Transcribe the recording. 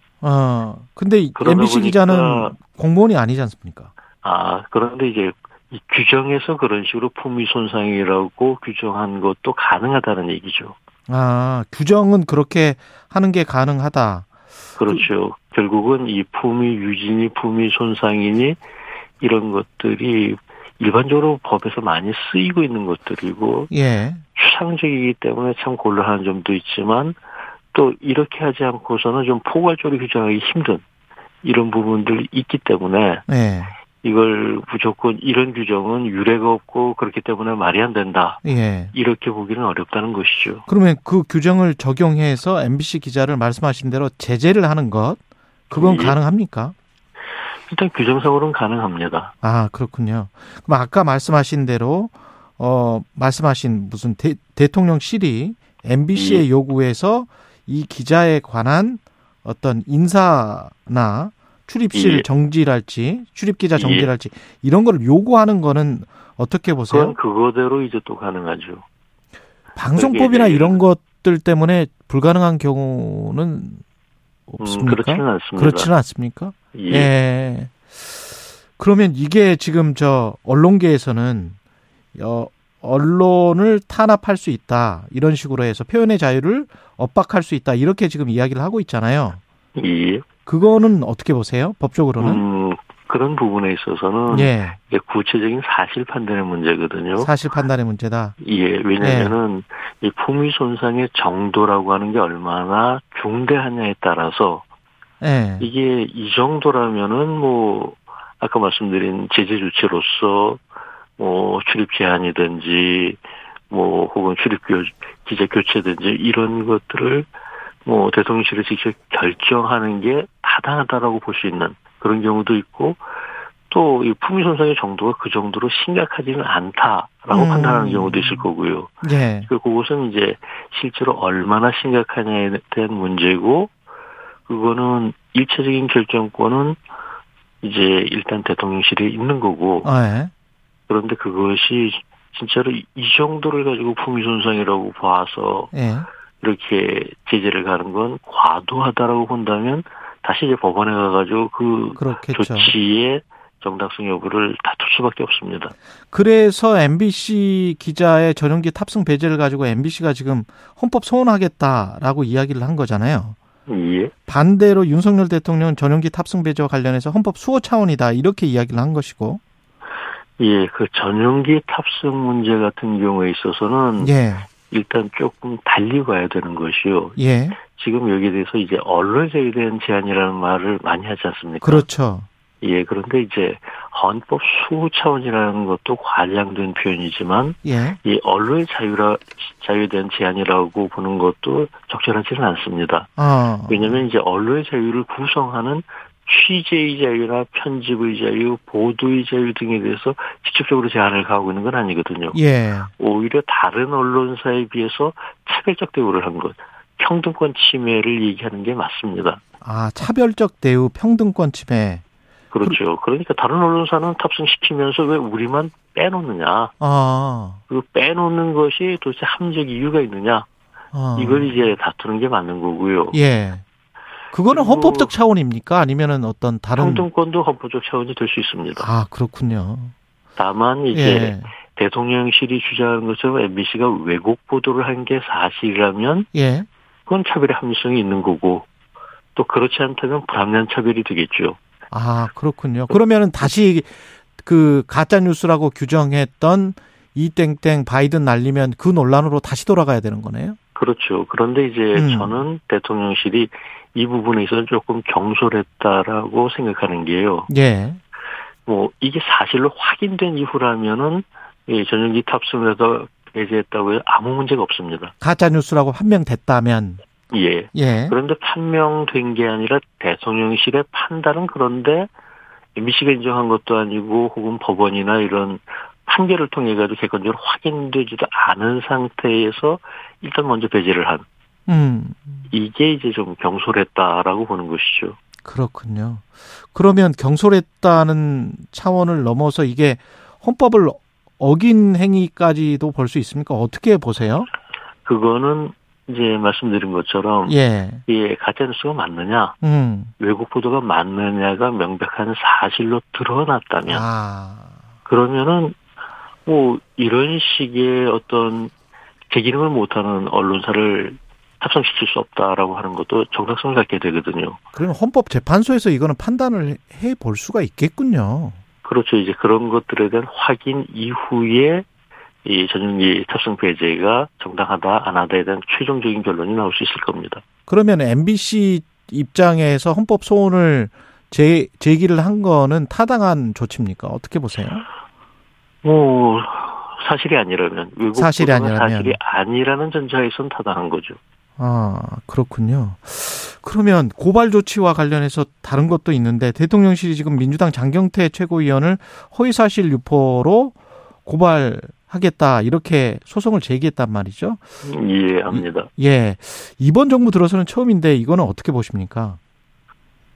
어, 근데 이 그러다 MBC 보니까- 기자는 공무원이 아니지 않습니까? 아, 그런데 이제 이 규정에서 그런 식으로 품위 손상이라고 규정한 것도 가능하다는 얘기죠. 아, 규정은 그렇게 하는 게 가능하다. 그렇죠. 결국은 이 품위 유진이 품위 손상이니 이런 것들이 일반적으로 법에서 많이 쓰이고 있는 것들이고 예. 추상적이기 때문에 참 곤란한 점도 있지만 또 이렇게 하지 않고서는 좀 포괄적으로 규정하기 힘든 이런 부분들이 있기 때문에 예. 이걸 무조건 이런 규정은 유례가 없고 그렇기 때문에 말이 안 된다. 예. 이렇게 보기는 어렵다는 것이죠. 그러면 그 규정을 적용해서 MBC 기자를 말씀하신 대로 제재를 하는 것 그건 예. 가능합니까? 일단 규정상으로는 가능합니다. 아, 그렇군요. 그럼 아까 말씀하신 대로 어, 말씀하신 무슨 대, 대통령실이 MBC의 음. 요구에서 이 기자에 관한 어떤 인사나 출입실 예. 정지랄지 출입 기자 예. 정지랄지 이런 걸 요구하는 거는 어떻게 보세요? 그건 그거대로 이제 또 가능하죠. 음, 방송법이나 그게 이제- 이런 것들 때문에 불가능한 경우는 없습니까? 음, 그렇지는 않습니다. 그렇지는 않습니까? 예. 예. 그러면 이게 지금 저 언론계에서는 어, 언론을 탄압할 수 있다 이런 식으로 해서 표현의 자유를 압박할 수 있다 이렇게 지금 이야기를 하고 있잖아요. 예. 그거는 어떻게 보세요? 법적으로는 음, 그런 부분에 있어서는 예 이제 구체적인 사실 판단의 문제거든요. 사실 판단의 문제다. 예, 왜냐면은 이 품위 손상의 정도라고 하는 게 얼마나 중대하냐에 따라서 예 이게 이 정도라면은 뭐 아까 말씀드린 제재 조치로서 뭐 출입 제한이든지 뭐 혹은 출입 교, 기자 교체든지 이런 것들을 뭐 대통령실이 직접 결정하는 게 타당하다라고 볼 수 있는 그런 경우도 있고 또 이 품위 손상의 정도가 그 정도로 심각하지는 않다라고 음. 판단하는 경우도 있을 거고요. 예. 그 그것은 이제 실제로 얼마나 심각하냐에 대한 문제고 그거는 일체적인 결정권은 이제 일단 대통령실에 있는 거고 예. 그런데 그것이 진짜로 이- 이 정도를 가지고 품위 손상이라고 봐서 예. 이렇게 제재를 가는 건 과도하다라고 본다면 다시 이제 법원에 가가지고 그 그렇겠죠. 조치의 정당성 여부를 다툴 수밖에 없습니다. 그래서 MBC 기자의 전용기 탑승 배제를 가지고 MBC가 지금 헌법 소원하겠다라고 이야기를 한 거잖아요. 예. 반대로 윤석열 대통령은 전용기 탑승 배제와 관련해서 헌법 수호 차원이다 이렇게 이야기를 한 것이고. 예, 그 전용기 탑승 문제 같은 경우에 있어서는 예. 일단 조금 달리 가야 되는 것이요. 예. 지 금 여기에 대해서 이제 언론 자유에 대한 제한이라는 말을 많이 하지 않습니까? 그렇죠. 예, 그런데 이제 헌법 수호 차원이라는 것도 과장된 표현이지만 예. 이 언론의 자유라 자유에 대한 제한이라고 보는 것도 적절하지는 않습니다. 어. 왜냐하면 이제 언론의 자유를 구성하는 취재의 자유나 편집의 자유, 보도의 자유 등에 대해서 직접적으로 제한을 가하고 있는 건 아니거든요. 예. 오히려 다른 언론사에 비해서 차별적 대우를 한 것, 평등권 침해를 얘기하는 게 맞습니다. 아, 차별적 대우 평등권 침해. 그렇죠. 그러니까 다른 언론사는 탑승시키면서 왜 우리만 빼놓느냐? 아. 그리고 빼놓는 것이 도대체 합리적 이유가 있느냐? 어. 이걸 이제 다투는 게 맞는 거고요. 예. 그거는 그리고- 헌법적 차원입니까? 아니면은 어떤 다른 평등권도 헌법적 차원이 될 수 있습니다. 아, 그렇군요. 다만 이제 예. 대통령실이 주장하는 것처럼 MBC가 왜곡 보도를 한 게 사실이라면 예. 그건 차별의 합리성이 있는 거고 또 그렇지 않다면 불합리한 차별이 되겠죠. 아, 그렇군요. 그러면은 다시 그 가짜 뉴스라고 규정했던 이 땡땡 바이든 날리면 그 논란으로 다시 돌아가야 되는 거네요. 그렇죠. 그런데 이제 음. 저는 대통령실이 이 부분에 있어서 조금 경솔했다라고 생각하는 게요. 예. 뭐 이게 사실로 확인된 이후라면은 예, 전용기 탑승해서 배제했다고 해서 아무 문제가 없습니다. 가짜 뉴스라고 판명됐다면 예. 예. 그런데 판명된 게 아니라 대통령실의 판단은 그런데 MBC가 인정한 것도 아니고 혹은 법원이나 이런 판결을 통해 가지고 객관적으로 확인되지도 않은 상태에서 일단 먼저 배제를 한 음. 이게 이제 좀 경솔했다라고 보는 것이죠. 그렇군요. 그러면 경솔했다는 차원을 넘어서 이게 헌법을 어긴 행위까지도 볼 수 있습니까? 어떻게 보세요? 그거는 이제 말씀드린 것처럼 예. 예 가짜뉴스가 맞느냐 음. 외국 보도가 맞느냐가 명백한 사실로 드러났다면 아. 그러면은 뭐 이런 식의 어떤 제 기능을 못하는 언론사를 탑승시킬 수 없다라고 하는 것도 정당성을 갖게 되거든요. 그러면 헌법 재판소에서 이거는 판단을 해 볼 수가 있겠군요. 그렇죠. 이제 그런 것들에 대한 확인 이후에 이 전용기 탑승 배제가 정당하다 안 하다에 대한 최종적인 결론이 나올 수 있을 겁니다. 그러면 MBC 입장에서 헌법 소원을 제, 제기를 한 거는 타당한 조치입니까? 어떻게 보세요? 뭐 사실이 아니라면 외국 사실이 보도가 아니라면. 사실이 아니라는 전자에선 타당한 거죠. 아, 그렇군요. 그러면 고발 조치와 관련해서 다른 것도 있는데 대통령실이 지금 민주당 장경태 최고위원을 허위사실 유포로 고발하겠다 이렇게 소송을 제기했단 말이죠. 이해합니다. 예. 이번 정부 들어서는 처음인데 이거는 어떻게 보십니까?